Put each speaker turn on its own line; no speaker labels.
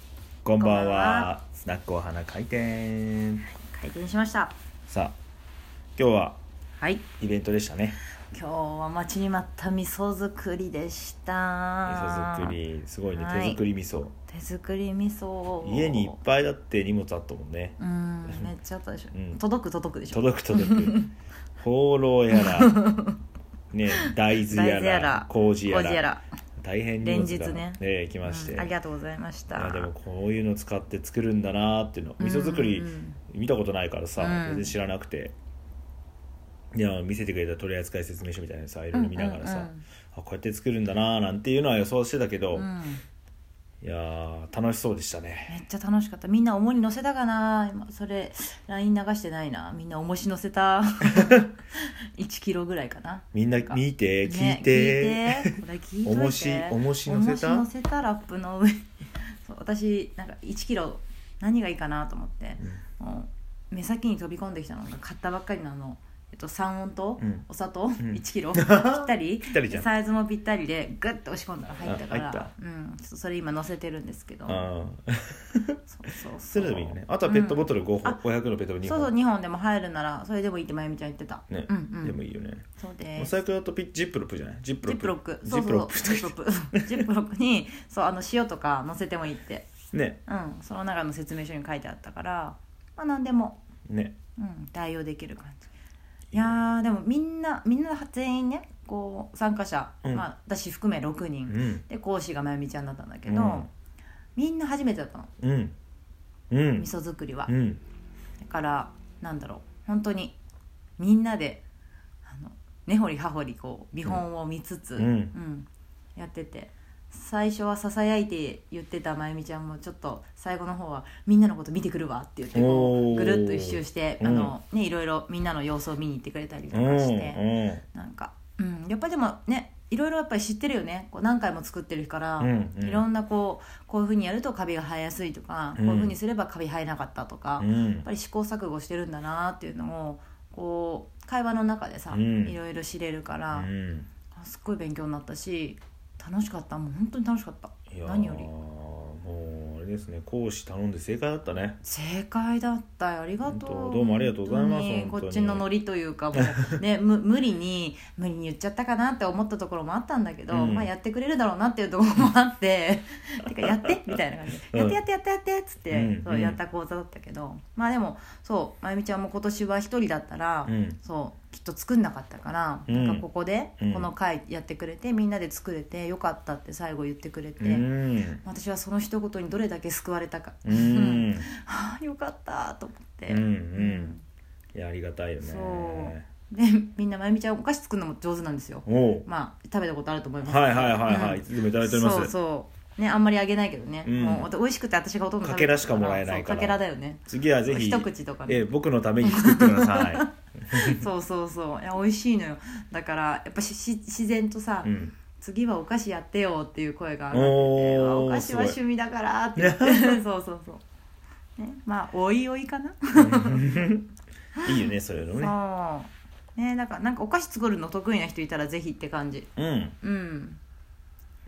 こんばん
は
は。
スナックお花開店。
開店しました
さあ、今日は
はい
イベントでしたね。
今日は待ちに待った味噌作りでした
味噌作り、すごいね、
は
手
い
作り味噌。
手作り味噌
家にいっぱいだって荷物あったもんね。
うんめっちゃあったでしょ、
うん
届く届くでしょ
届く届く。 ほうろうやら。ね、大豆や
大豆
ら
やら、
麹やら。
麹やら
大変荷物が
連日ね
ね、来まして。
うんありがとうございました
いやでもこういうの使って作るんだなーっていうの味噌作り
うんうん
見たことないからさ、
うん
全然知らなくていや見せてくれた取扱説明書みたいなさいろいろ見ながらさ、
うんうんうん
あこうやって作るんだなーなんていうのは予想してたけど、
うん
いやー楽しそうでしたね
めっちゃ楽しかったみんな重り乗せたかな今それ LINE 流してないなみんな重し乗 せた1キロぐらいかな
みんな見て聞いて,、
ね聞いてこれ聞いといて
重し重し乗せた
重し乗せたラップの上にそう私なんか1キロ何がいいかなと思って、もう目先に飛び込んできたのが買ったばっかりのあの、えっと、三温と
うん
お砂糖、
ん
1キロ ぴったり
ぴったりじゃん
サイズもぴったりでグッと押し込んだら入ったか
あ入った
らうん、ちょっとそれ今乗せてるんですけど
ああ
そうそうそう
それでもいいよねあとはペットボトル5本、
あ
500のペットボトル2
そう
本
そう2本でも入るならそれでもいいってまゆみちゃん言ってた、
ね、
うんうん
でもいいよね
そうで
お
す
財布だとピジップロップじゃないジップロ
ジ
ップ
ップロック
ジ
そう
ッ
そ
プロッ
う
プ
ジップロックジップロックにそうあの塩とか乗せてもいいって、
ね
うん、その中の説明書に書いてあったからまあ何でも、
ね
うん、対応できる感じいやーでもみんなみんな全員ねこう参加者、
うん
まあ、私含め6
う
人、
ん
で講師がまゆみちゃんだったんだけど、
うん
みんな初めてだったの
うんうん
味噌作りは、
うん
だからなんだろう本当にみんなであの根掘り葉掘りこう見本を見つつ、
うん
んやってて最初はささやいて言ってたまゆみちゃんもちょっと最後の方は「みんなのこと見てくるわ」って言ってこ
おー
うぐるっと一周して、
うん
あのね、いろいろみんなの様子を見に行ってくれたりと
う
か
ん
して、なんか、うん、やっぱでもねいろいろやっぱり知ってるよねこう何回も作ってるから、
うんうん
いろんなこうこういうふうにやるとカビが生えやすいとか、
うん
こういうふうにすればカビ生えなかったとか、
う
やっ
ん
ぱり試行錯誤してるんだなっていうのをこう会話の中でさ、
うん
いろいろ知れるか
う
ら、
ん
あすっごい勉強になったし楽しかったもう本当に楽しかった
いやー
何より
もうあれですね講師頼んで正解だったね
正解だったよありがと
本当
う
どうもありがとうございます
本当に
本当に
こっちのノリというかも う、ね、む無理に無理に言っちゃったかなって思ったところもあったんだけど、
うん
まあ、やってくれるだろうなっていうところもあって てかやってみたいな感じ
うん
でやってやってやってやってっつって、
うん
そううんやった講座だったけど、まあでもそうまゆみちゃんも今年は一人だったら、
うん
そうきっと作んなかったから、
うん
なんかここで
うん
この回やってくれて、みんなで作れてよかったって最後言ってくれて、
うん
私はその一言にどれだけ救われたか。
うんうん
あよかったと思って、
うんうんいやありがたいよね
そうでみんなまゆみちゃんお菓子作るのも上手なんですよ
おお
まあ食べたことあると思います
はいはいはいは
う
い
ん
いつでもいただいておりま
そう
す
そうねあんまりあげないけどね、
うん
もう美味しくて私がほとんど食べ
かけらしかもらえないから
そうかけらだよね
次はぜひ
一口とかね
ええ僕のために作ってください
そうそうそういや美味しいのよだからやっぱしし自然とさ、
うん
次はお菓子やってよっていう声が上がってて
おー
お菓子は
す
趣味だからって言って そうそうそうねまあおいおいかな
ごいいいよねそういうのね
そうねなんかなんかお菓子作るの得意な人いたらぜひって感じ
うん
うん